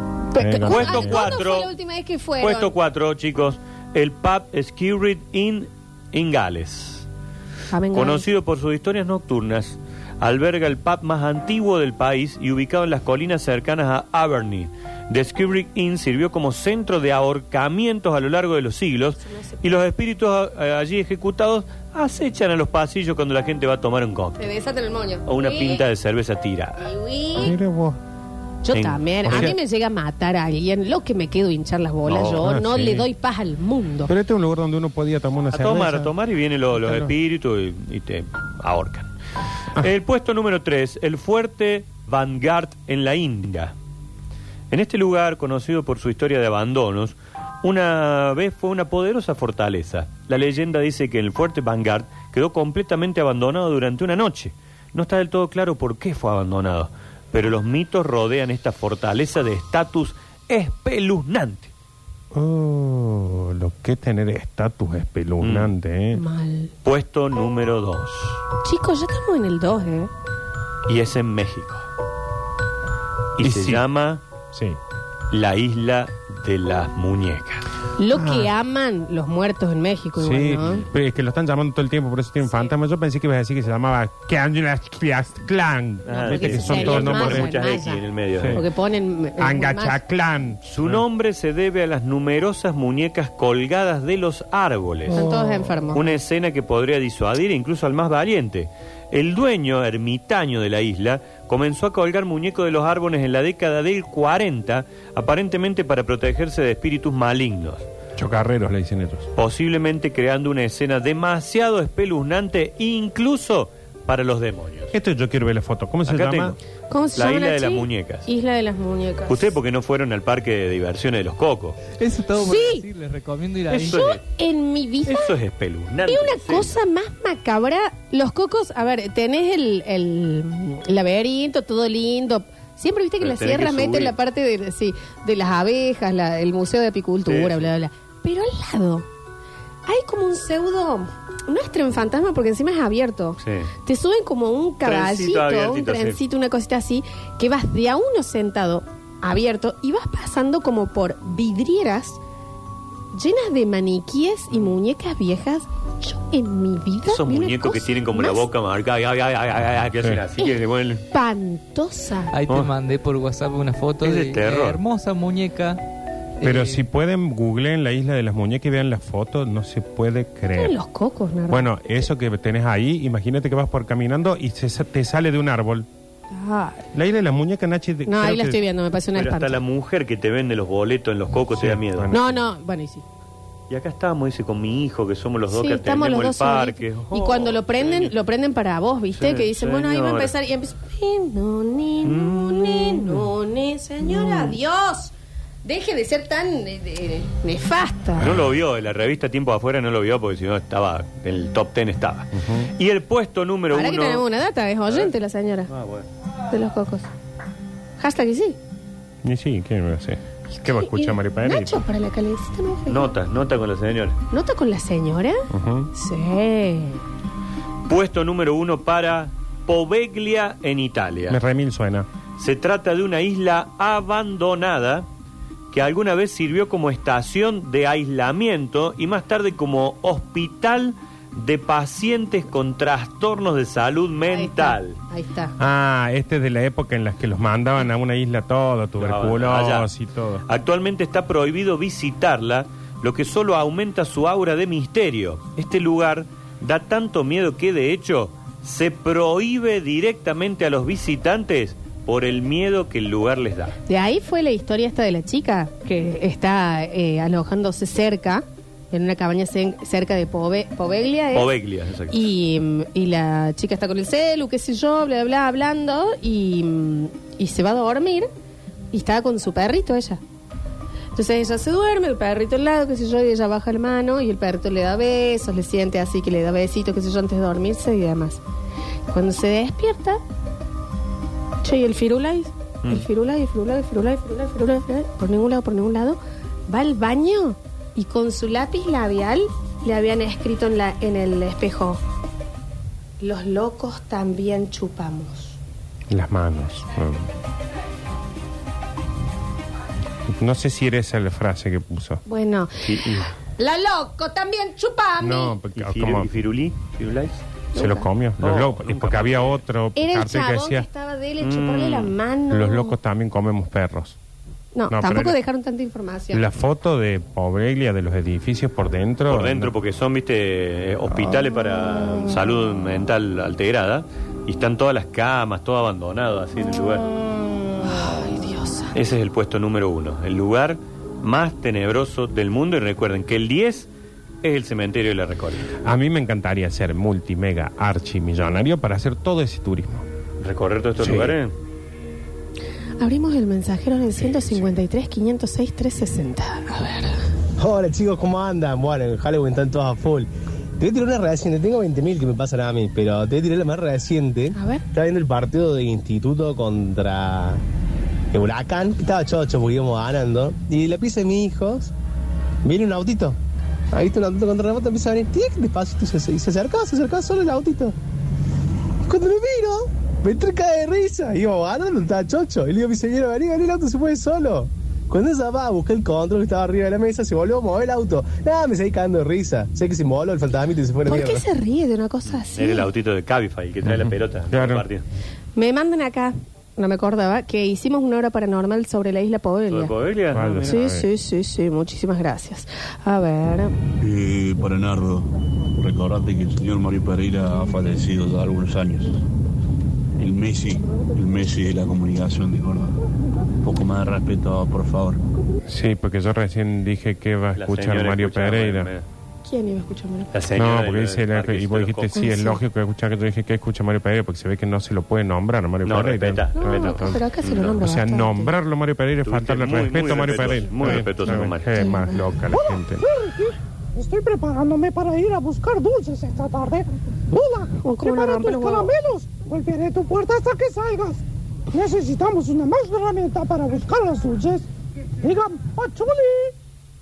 Pe- ¿cuándo no, Puesto fue cuatro. la última vez que fueron? Puesto 4, chicos. El pub Skirrid Inn en Gales. Ah, venga. Conocido por sus historias nocturnas, alberga el pub más antiguo del país y ubicado en las colinas cercanas a Aberney. The Skirrid Inn sirvió como centro de ahorcamientos a lo largo de los siglos y los espíritus eh, allí ejecutados acechan a los pasillos cuando la gente va a tomar un Te cóctel desatan el moño. o una Uy, pinta de cerveza tirada. uy. Mira vos. Yo Sí. también. O A sea- mí me llega a matar a alguien. Lo que me quedo hinchar las bolas. No, yo ah, no sí. le doy paz al mundo. Pero este es un lugar donde uno podía tomar una A cerveza. tomar, a tomar y vienen lo- los Claro. espíritus y, y te ahorcan. El puesto número 3, el fuerte Vanguard en la India. En este lugar, conocido por su historia de abandonos, una vez fue una poderosa fortaleza. La leyenda dice que el fuerte Vanguard quedó completamente abandonado durante una noche. No está del todo claro por qué fue abandonado, pero los mitos rodean esta fortaleza de estatus espeluznante. Oh, lo que es tener estatus espeluznante, ¿eh? Mal. Puesto número 2. Chicos, ya estamos en el 2, ¿eh? y es en México. Y, Y se sí. llama Sí. La Isla de las Muñecas. Lo que Ah. aman los muertos en México, igual, Sí, ¿no? pero es que lo están llamando todo el tiempo, por eso tienen fantasma. Yo pensé que ibas a decir que se llamaba Clan. Clan. Ah, porque Viste, se Son sería todos más nombres. bueno. muchas maya. X en el medio. Sí. Ah. Porque ponen. eh, más- Angachaclan. Su nombre se debe a las numerosas muñecas colgadas de los árboles. Ah, Están todos enfermos. Una escena que podría disuadir incluso al más valiente. El dueño ermitaño de la isla comenzó a colgar muñecos de los árboles en la década del 40, aparentemente para protegerse de espíritus malignos, Chocarreros le dicen ellos. posiblemente creando una escena demasiado espeluznante incluso para los demonios. Esto yo quiero ver la foto. ¿Cómo se Acá llama? tengo. ¿Cómo se La llama isla de las chi? muñecas. Isla de las muñecas. Ustedes porque no fueron al parque de diversiones de los cocos. Eso es todo por Sí. decir, les recomiendo ir a Eso Yo es- en mi vida. Eso es espeluznante. Es una sí. cosa más macabra. Los cocos, a ver, tenés el, el laberinto, todo lindo. Siempre viste que Pero las tenés que sierras meten subir. la parte de, sí, de las abejas, la- el museo de Sí, apicultura, sí. bla, bla, bla. Pero al lado hay como un pseudo, no es tren fantasma porque encima es abierto. Sí. Te suben como un caballito, un abiertito, sí. trencito, una cosita así, que vas de a uno sentado, abierto, y vas pasando como por vidrieras llenas de maniquíes y muñecas viejas. Yo en mi vida. Esos vi una muñecos que cosa tienen como la más boca marcada, ay, ay, ay, ay, ay, que hacen Sí. así, que se vuelven- Espantosa. Ahí te Oh. mandé por WhatsApp una foto Es de de la terror. hermosa muñeca. Pero Eh, si pueden googleen la isla de las muñecas y vean la foto, no se puede creer. Eran los cocos, Nardo. Bueno, eso que tenés ahí, imagínate que vas por caminando y se sa- te sale de un árbol. Ah, La isla de las muñecas, Nachi. de- no, ahí creo la que- estoy viendo, me parece una Pero hasta la espanto. mujer que te vende los boletos en los cocos Sí, te da miedo. bueno. No, no, bueno, y sí. Y acá estábamos, dice, con mi hijo, que somos los dos Sí, que estamos los atendemos dos el parque. solitos. Oh, y cuando lo prenden, sí. lo prenden para vos, ¿viste? Sí, que dicen, bueno, ahí va a señora. Mm. empezar. Y empieza. "Ni, no, ni, no, ni, no, ni". señora, Dios. Deje de ser tan eh, de- nefasta. No lo vio, en la revista Tiempo Afuera no lo vio porque si no estaba, el top ten estaba. Y el puesto número Ahora que uno... tenemos una data, es oyente la señora Ah, bueno. de los cocos. Hashtag y sí. Y sí, ¿qué me hace? ¿Qué va a escuchar, Y- Maripari? Nacho, para la calecita me fui. Nota, nota con la señora. ¿Nota con la señora? Ujú. Sí. Puesto número uno para Poveglia en Italia. Me remil suena. Se trata de una isla abandonada que alguna vez sirvió como estación de aislamiento y más tarde como hospital de pacientes con trastornos de salud mental. Ahí está. Ahí está. Ah, este es de la época en la que los mandaban a una isla todo, Allá. tuberculosis y todo. Actualmente está prohibido visitarla, lo que solo aumenta su aura de misterio. Este lugar da tanto miedo que de hecho se prohíbe directamente a los visitantes por el miedo que el lugar les da. De ahí fue la historia esta de la chica que está eh, alojándose cerca, en una cabaña cen- cerca de Pove- Poveglia. ¿eh? Poveglia, exacto. Y, mm, y la chica está con el celu, qué sé yo, bla, bla, bla, hablando, y, mm, y se va a dormir, y estaba con su perrito ella. Entonces ella se duerme, el perrito al lado, qué sé yo, y ella baja la mano, y el perrito le da besos, le siente así, que le da besitos, qué sé yo, antes de dormirse y demás. Cuando se despierta, che, y el firulais, el firulais, el firulais, el firulais, el firulais, el firulais, el firulais, por ningún lado, por ningún lado, va al baño, y con su lápiz labial le habían escrito en, la, en el espejo, los locos también chupamos. Las manos. Mm. No sé si era esa la frase que puso. Bueno, Y- y- la loco también chupame. No, porque ¿Y Firu- como y Firulí? ¿Firulais? se los comió. Los No, locos. Y Oh, nunca porque más. había otro Era el cartel que chabón que, decía, estaba de él chuparle la mano. los locos también comemos perros. No, No, pero tampoco era- dejaron tanta información. La foto de Pobreglia de los edificios por dentro. Por dentro, porque son, viste, eh, hospitales Ah. para salud mental alterada. Y están todas las camas, todo abandonado así en el lugar. Ay, Dios. Ese es el puesto número uno. El lugar más tenebroso del mundo. Y recuerden que el 10 es el cementerio de la Recoleta. A mí me encantaría ser multimega archimillonario para hacer todo ese turismo. Recorrer todos estos Sí. lugares. Abrimos el mensajero en el 153 506 360. A ver. Hola chicos, ¿cómo andan? Bueno, en Halloween están todos a full. Te voy a tirar una reciente, tengo 20.000 que me pasan a mí, pero te voy a tirar la más reciente. A ver. Estaba viendo el partido de instituto contra el huracán, estaba chocho porque íbamos ganando. Y en la pieza de mis hijos, viene un autito. Ahí está un autito contra la moto, empieza a venir, tic, despacito, y se, y se acercaba, se acercaba solo el autito. Cuando me miro, me entré cae de risa. Y yo, ganando, estaba chocho. Y le digo a mi señora, vení, vení, el auto se puede solo. Cuando esa va a buscar el control que estaba arriba de la mesa, se volvió a mover el auto. Nada, me seguí cagando de risa. Sé que se voló el fantasmita y se fue a la ¿Por qué mierda. se ríe de una cosa así? Era el autito de Cabify, el que trae la pelota. Claro. Claro. Partido. Me mandan acá, no me acordaba, que hicimos una hora paranormal sobre la isla ¿Lo de Podelia. Povelia? Vale. No, mira. Sí, Ay. sí, sí, sí, muchísimas gracias. A ver, Eh, para Nardo, recordate que el señor Mario Pereira ha fallecido ya algunos años. El Messi, el Messi de la comunicación de Córdoba. Un poco más de respeto, por favor. Sí, porque yo recién dije que va a La escuchar señora Mario escuchaba, Pereira. me- ¿quién iba a escucharme? La señora No, porque del- dice, del la- parque y vos de los dijiste, sí, es Sí. lógico que escuchar que yo dije que escucha a Mario Pereira, porque se ve que no se lo puede nombrar a Mario No, Pereira. respeta, No, respeta. acá- pero acá se lo No. nombra O sea, bastante. nombrarlo a Mario Pereira es Tuviste faltarle muy, muy respeto a Mario respetuoso, Pereira. muy Está bien, respetuoso está bien. con Mario. Es más loca la gente. Estoy preparándome para ir a buscar dulces esta tarde. Duda, Oh, cómo no prepara rompe tus el huevo. caramelos. Golpearé tu puerta hasta que salgas. Necesitamos una más herramienta para buscar los dulces. Digan, ¡Pachuli!